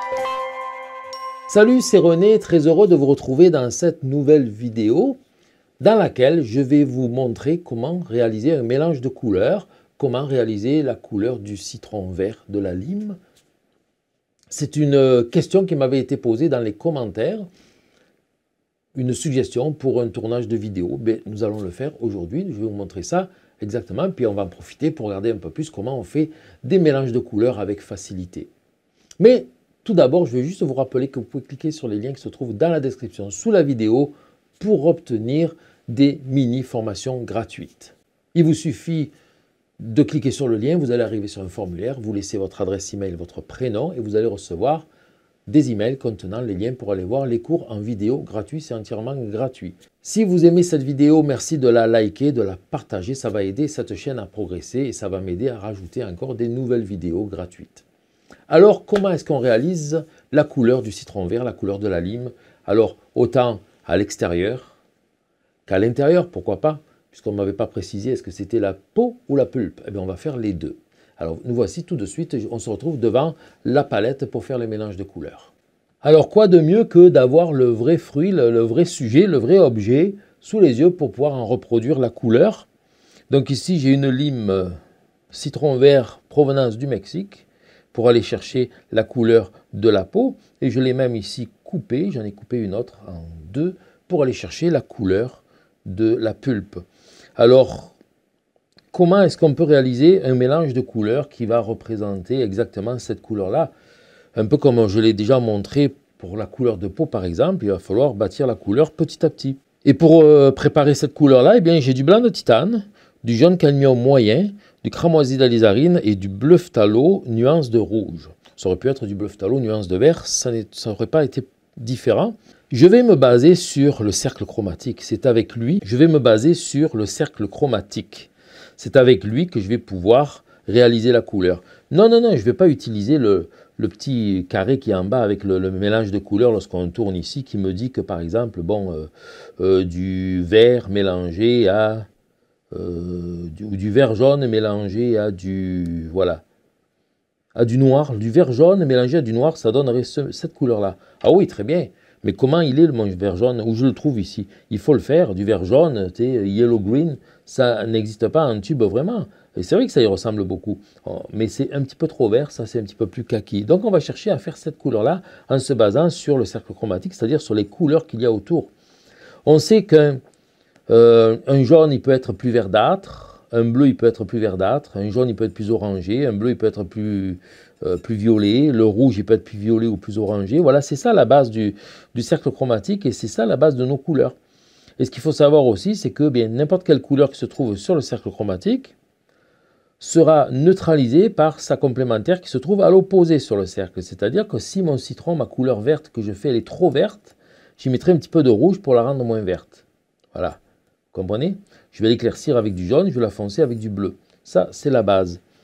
Salut, c'est René, très heureux de vous retrouver dans cette nouvelle vidéo dans laquelle je vais vous montrer comment réaliser un mélange de couleurs, comment réaliser la couleur du citron vert de la lime. C'est une question qui m'avait été posée dans les commentaires, une suggestion pour un tournage de vidéo. Ben, nous allons le faire aujourd'hui, je vais vous montrer ça Exactement, puis on va en profiter pour regarder un peu plus comment on fait des mélanges de couleurs avec facilité. Mais tout d'abord, je vais juste vous rappeler que vous pouvez cliquer sur les liens qui se trouvent dans la description sous la vidéo pour obtenir des mini-formations gratuites. Il vous suffit de cliquer sur le lien, vous allez arriver sur un formulaire, vous laissez votre adresse email, votre prénom et vous allez recevoir des emails contenant les liens pour aller voir les cours en vidéo gratuits, c'est entièrement gratuit. Si vous aimez cette vidéo, merci de la liker, de la partager, ça va aider cette chaîne à progresser et ça va m'aider à rajouter encore des nouvelles vidéos gratuites. Alors, comment est-ce qu'on réalise la couleur du citron vert, la couleur de la lime? Alors, autant à l'extérieur qu'à l'intérieur, pourquoi pas? Puisqu'on ne m'avait pas précisé est-ce que c'était la peau ou la pulpe? Eh bien, on va faire les deux. Alors nous voici tout de suite, on se retrouve devant la palette pour faire les mélanges de couleurs. Alors quoi de mieux que d'avoir le vrai fruit, le, vrai sujet, le vrai objet sous les yeux pour pouvoir en reproduire la couleur? Donc ici j'ai une lime euh, citron vert provenance du Mexique pour aller chercher la couleur de la peau. Et je l'ai même ici coupée, j'en ai coupé une autre en deux pour aller chercher la couleur de la pulpe. Alors comment est-ce qu'on peut réaliser un mélange de couleurs qui va représenter exactement cette couleur-là? Un peu comme je l'ai déjà montré pour la couleur de peau par exemple, il va falloir bâtir la couleur petit à petit. Et pour euh, préparer cette couleur-là, eh j'ai du blanc de titane, du jaune cadmium moyen, du cramoisi d'alizarine et du bleu phthalo nuance de rouge. Ça aurait pu être du bleu phthalo nuance de vert, ça n'aurait pas été différent. Je vais me baser sur le cercle chromatique. C'est avec lui, je vais me baser sur le cercle chromatique c'est avec lui que je vais pouvoir réaliser la couleur. Non, non, non, je ne vais pas utiliser le, petit carré qui est en bas avec le, mélange de couleurs lorsqu'on tourne ici, qui me dit que par exemple, bon, euh, euh, du vert mélangé à euh, du, du, vert jaune mélangé à du voilà à du noir, du vert jaune mélangé à du noir, ça donnerait cette couleur-là. Ah oui, très bien. Mais comment il est le vert jaune? Où je le trouve ici. Il faut le faire, du vert jaune, yellow green, ça n'existe pas en tube vraiment. C'est vrai que ça y ressemble beaucoup, oh, mais c'est un petit peu trop vert, ça c'est un petit peu plus kaki. Donc on va chercher à faire cette couleur-là en se basant sur le cercle chromatique, c'est-à-dire sur les couleurs qu'il y a autour. On sait qu'un euh, jaune, il peut être plus verdâtre, un bleu, il peut être plus verdâtre, un jaune, il peut être plus orangé, un bleu, il peut être plus, euh, plus violet, le rouge, il peut être plus violet ou plus orangé. Voilà, c'est ça la base du, cercle chromatique et c'est ça la base de nos couleurs. Et ce qu'il faut savoir aussi, c'est que bien n'importe quelle couleur qui se trouve sur le cercle chromatique sera neutralisée par sa complémentaire qui se trouve à l'opposé sur le cercle. C'est-à-dire que si mon citron, ma couleur verte que je fais, elle est trop verte, j'y mettrai un petit peu de rouge pour la rendre moins verte. Voilà. Comprenez? Je vais l'éclaircir avec du jaune, je vais la foncer avec du bleu. Ça, c'est la base.